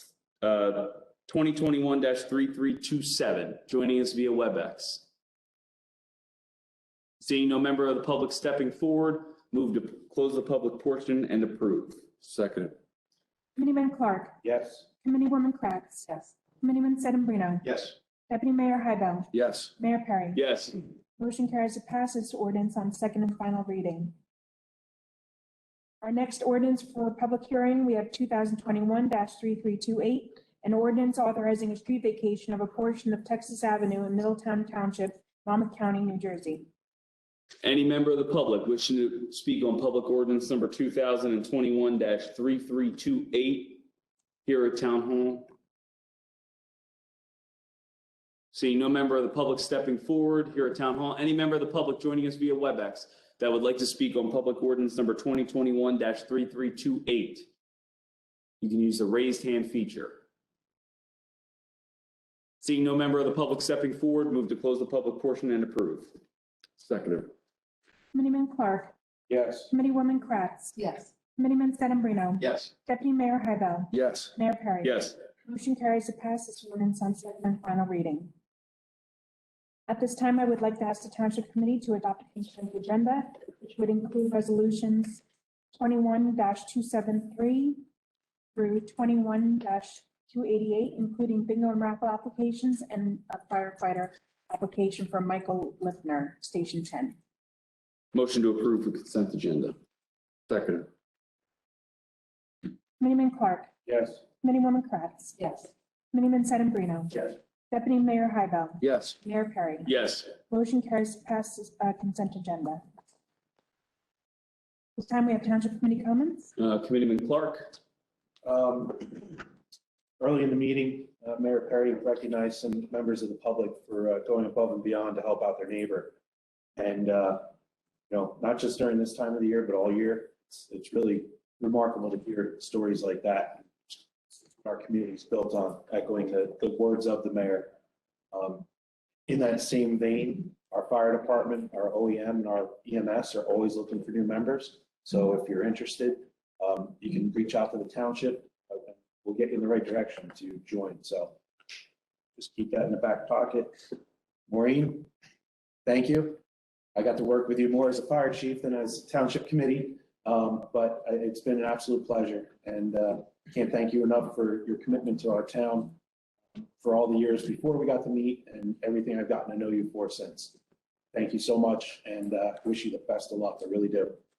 uh, twenty twenty-one three three two seven, joining us via WebEx? Seeing no member of the public stepping forward, move to close the public portion and approve. Seconded. Committeeman Clark. Yes. Committeewoman Kratz. yes, Committeeman Sedambrino. Yes. Deputy Mayor Hybel. Yes. Mayor Perry. Yes. Motion carries to pass this ordinance on second and final reading. Our next ordinance for public hearing, we have 2021-3328, an ordinance authorizing a street vacation of a portion of Texas Avenue in Middletown Township, Monmouth County, New Jersey. Any member of the public wishing to speak on public ordinance number two thousand and twenty-one three three two eight here at Town Hall? Seeing no member of the public stepping forward here at Town Hall, any member of the public joining us via WebEx that would like to speak on public ordinance number twenty twenty-one three three two eight? You can use the raised hand feature. Seeing no member of the public stepping forward, move to close the public portion and approve. Seconded. Committeeman Clark. Yes. Committeewoman Kratz. yes, Committeeman Sedambrino. Yes. Deputy Mayor Hybel. Yes. Mayor Perry. Yes. Motion carries to pass this ordinance on second and final reading. At this time, I would like to ask the Township Committee to adopt a consent agenda, which would include resolutions twenty-one two seven three through twenty-one two eighty-eight, including bingo and raffle applications and a firefighter application from Michael Lifner, Station Ten. Motion to approve the consent agenda. Seconded. Committeeman Clark. Yes. Committeewoman Kratz. yes, Committeeman Sedambrino. Yes. Deputy Mayor Hybel. Yes. Mayor Perry. Yes. Motion carries to pass this uh, consent agenda. This time we have Township Committee comments. Uh, Committeeman Clark? Um, Early in the meeting, uh, Mayor Perry recognized some members of the public for uh, going above and beyond to help out their neighbor. And, uh, you know, not just during this time of the year, but all year. It's- It's really remarkable to hear stories like that. Our community's built on echoing the the words of the mayor. Um, In that same vein, our fire department, our OEM, and our EMS are always looking for new members. So if you're interested, um, you can reach out to the township. uh, We'll get you in the right direction to join, so just keep that in the back pocket. Maureen, thank you. I got to work with you more as a fire chief than as township committee, um, but I- it's been an absolute pleasure. And uh, can't thank you enough for your commitment to our town for all the years before we got to meet and everything I've gotten to know you for since. Thank you so much and uh, wish you the best of luck, I really do